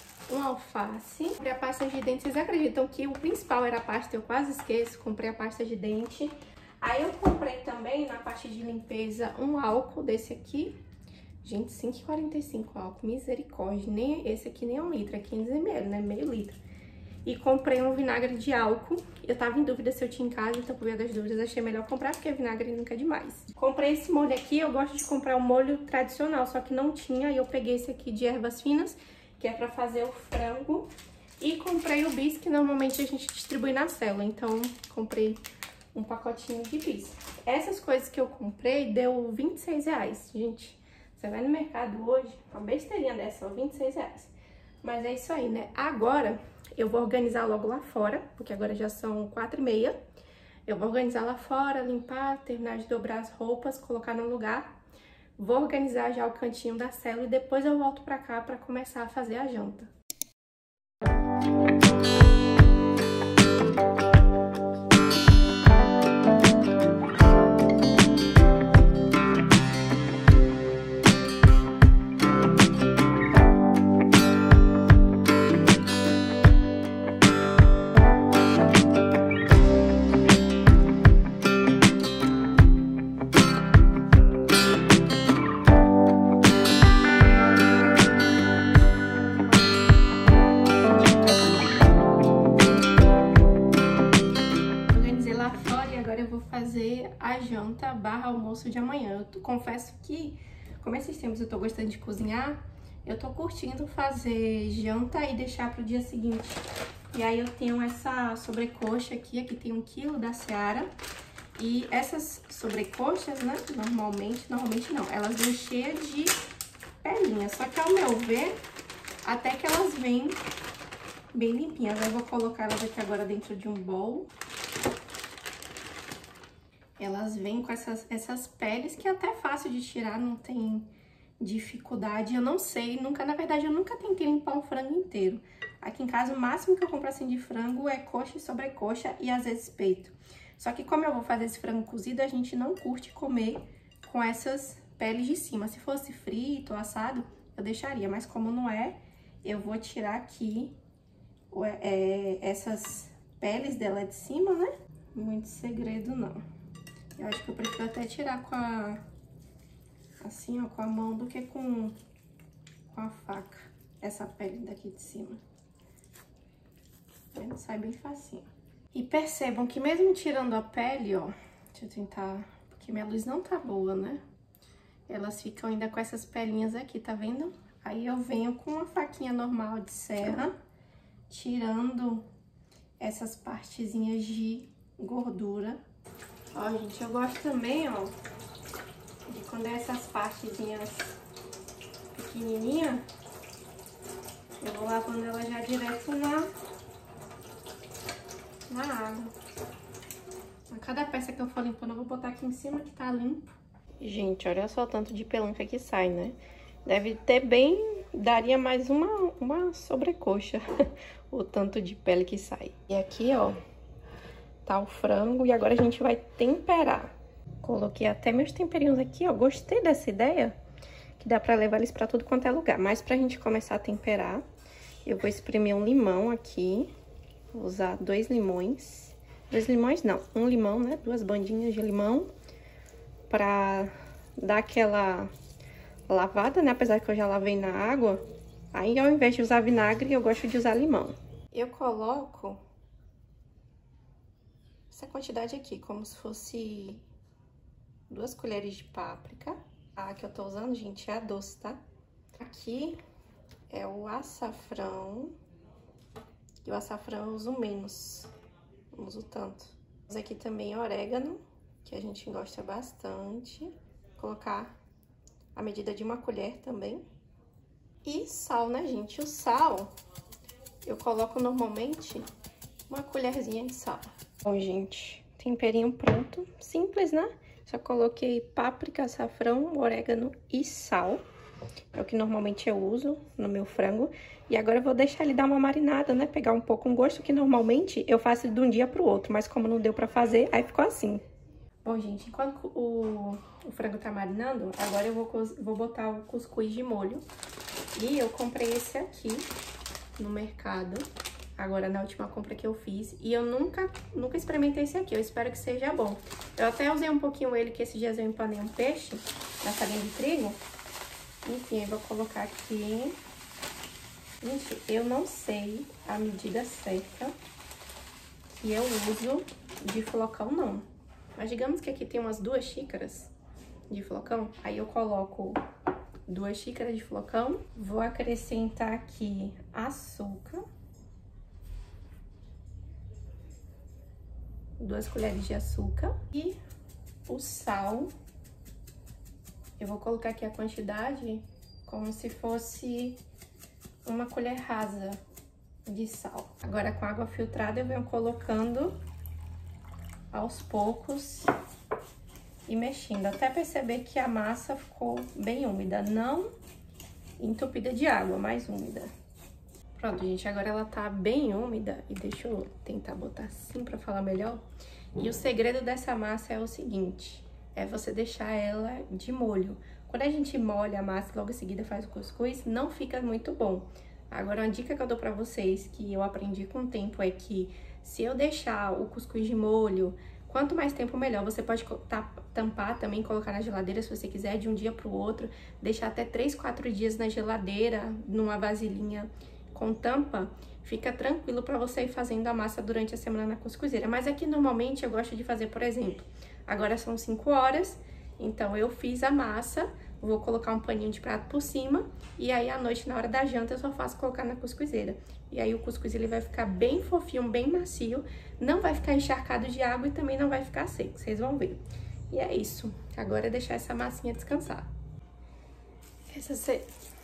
De dente. Vocês acreditam que o principal era a pasta? Eu quase esqueço. Comprei a pasta de dente. Aí eu comprei também, na parte de limpeza, um álcool desse aqui. Gente, 5,45 álcool. Misericórdia. Nem, esse aqui nem é um litro, é 15ml, né? Meio litro. E comprei um vinagre de álcool. Eu tava em dúvida se eu tinha em casa, então por via das dúvidas achei melhor comprar, porque vinagre nunca é demais. Comprei esse molho aqui, eu gosto de comprar o um molho tradicional, só que não tinha, e eu peguei esse aqui de ervas finas que é pra fazer o frango. E comprei o bis, que normalmente a gente distribui na célula, então comprei um pacotinho de bis. Essas coisas que eu comprei deu 26 reais, gente. Você vai no mercado hoje, uma besteirinha dessa, ó, 26 reais. Mas é isso aí, né? Agora eu vou organizar logo lá fora, porque agora já são quatro e meia. Eu vou organizar lá fora, limpar, terminar de dobrar as roupas, colocar no lugar Vou organizar já o cantinho da célula e depois eu volto pra cá pra começar a fazer a janta almoço de amanhã. Eu confesso que, como esses tempos eu tô gostando de cozinhar, eu tô curtindo fazer janta e deixar pro dia seguinte. E aí eu tenho essa sobrecoxa aqui, aqui tem um quilo da Seara. E essas sobrecoxas, né, normalmente, normalmente não, elas vêm cheias de pelinhas. Só que ao meu ver, até que elas vêm bem limpinhas. Eu vou colocar elas aqui agora dentro de um bowl. Elas vêm com essas, essas peles que é até fácil de tirar, não tem dificuldade. Eu não sei, nunca, na verdade, eu nunca tentei limpar um frango inteiro. Aqui em casa, o máximo que eu compro assim de frango é coxa e sobrecoxa e às vezes peito. Só que como eu vou fazer esse frango cozido, a gente não curte comer com essas peles de cima. Se fosse frito ou assado, eu deixaria, mas como não é, eu vou tirar aqui é, essas peles dela de cima, né? Muito segredo não. Eu acho que eu prefiro até tirar com a assim, ó, com a mão do que com, com a faca. Essa pele daqui de cima. Vendo? Sai bem facinho. E percebam que mesmo tirando a pele, ó, deixa eu tentar, porque minha luz não tá boa, né? Elas ficam ainda com essas pelinhas aqui, tá vendo? Aí eu venho com uma faquinha normal de serra, tirando essas partezinhas de gordura. Ó, gente, eu gosto também, ó, quando é essas partezinhas pequenininhas, eu vou lavando ela já direto na, na água. A cada peça que eu for limpando, eu vou botar aqui em cima que tá limpo. Gente, olha só o tanto de pelanca que sai, né? Deve ter bem... Daria mais uma, uma sobrecoxa o tanto de pele que sai. E aqui, ó, tá o frango e agora a gente vai temperar. Coloquei até meus temperinhos aqui, ó. Gostei dessa ideia, que dá pra levar eles pra tudo quanto é lugar. Mas pra gente começar a temperar, eu vou espremer um limão aqui. Vou usar dois limões. Dois limões não, um limão, né? Duas bandinhas de limão. Pra dar aquela lavada, né? Apesar que eu já lavei na água. Aí, ao invés de usar vinagre, eu gosto de usar limão. Eu coloco essa quantidade aqui, como se fosse duas colheres de páprica. A que eu tô usando, gente, é a doce, tá? Aqui é o açafrão. E o açafrão eu uso menos, não uso tanto. Mas aqui também orégano, que a gente gosta bastante. Vou colocar a medida de uma colher também. E sal, né, gente? O sal, eu coloco normalmente uma colherzinha de sal. Bom, gente, temperinho pronto. Simples, né? Só coloquei páprica, açafrão, orégano e sal. É o que normalmente eu uso no meu frango. E agora eu vou deixar ele dar uma marinada, né? Pegar um pouco um gosto que normalmente eu faço de um dia pro outro. Mas como não deu pra fazer, aí ficou assim. Bom, gente, enquanto o, o frango tá marinando, agora eu vou, vou botar o cuscuz de molho. E eu comprei esse aqui no mercado agora na última compra que eu fiz. E eu nunca, nunca experimentei esse aqui, eu espero que seja bom. Eu até usei um pouquinho ele, que esses dias eu empanei um peixe na farinha de trigo. Enfim, eu vou colocar aqui. Gente, eu não sei a medida certa que eu uso de flocão, não. Mas digamos que aqui tem umas duas xícaras de flocão. Aí eu coloco duas xícaras de flocão. Vou acrescentar aqui açúcar. Duas colheres de açúcar e o sal. Eu vou colocar aqui a quantidade como se fosse uma colher rasa de sal. Agora com água filtrada eu venho colocando aos poucos e mexendo, até perceber que a massa ficou bem úmida, não entupida de água, mais úmida. Pronto, gente, agora ela tá bem úmida e deixa eu tentar botar assim pra falar melhor. E o segredo dessa massa é o seguinte, é você deixar ela de molho. Quando a gente molha a massa e logo em seguida faz o cuscuz, não fica muito bom. Agora, uma dica que eu dou pra vocês, que eu aprendi com o tempo, é que se eu deixar o cuscuz de molho, quanto mais tempo melhor. Você pode tampar também, colocar na geladeira se você quiser, de um dia pro outro. Deixar até 3, 4 dias na geladeira, numa vasilhinha com tampa, fica tranquilo para você ir fazendo a massa durante a semana na cuscuzeira. Mas aqui normalmente eu gosto de fazer, por exemplo, Agora são 5 horas, então eu fiz a massa, vou colocar um paninho de prato por cima e aí à noite, na hora da janta, eu só faço colocar na cuscuzeira. E aí o cuscuz ele vai ficar bem fofinho, bem macio, não vai ficar encharcado de água e também não vai ficar seco, vocês vão ver. E é isso, agora é deixar essa massinha descansar. Essa.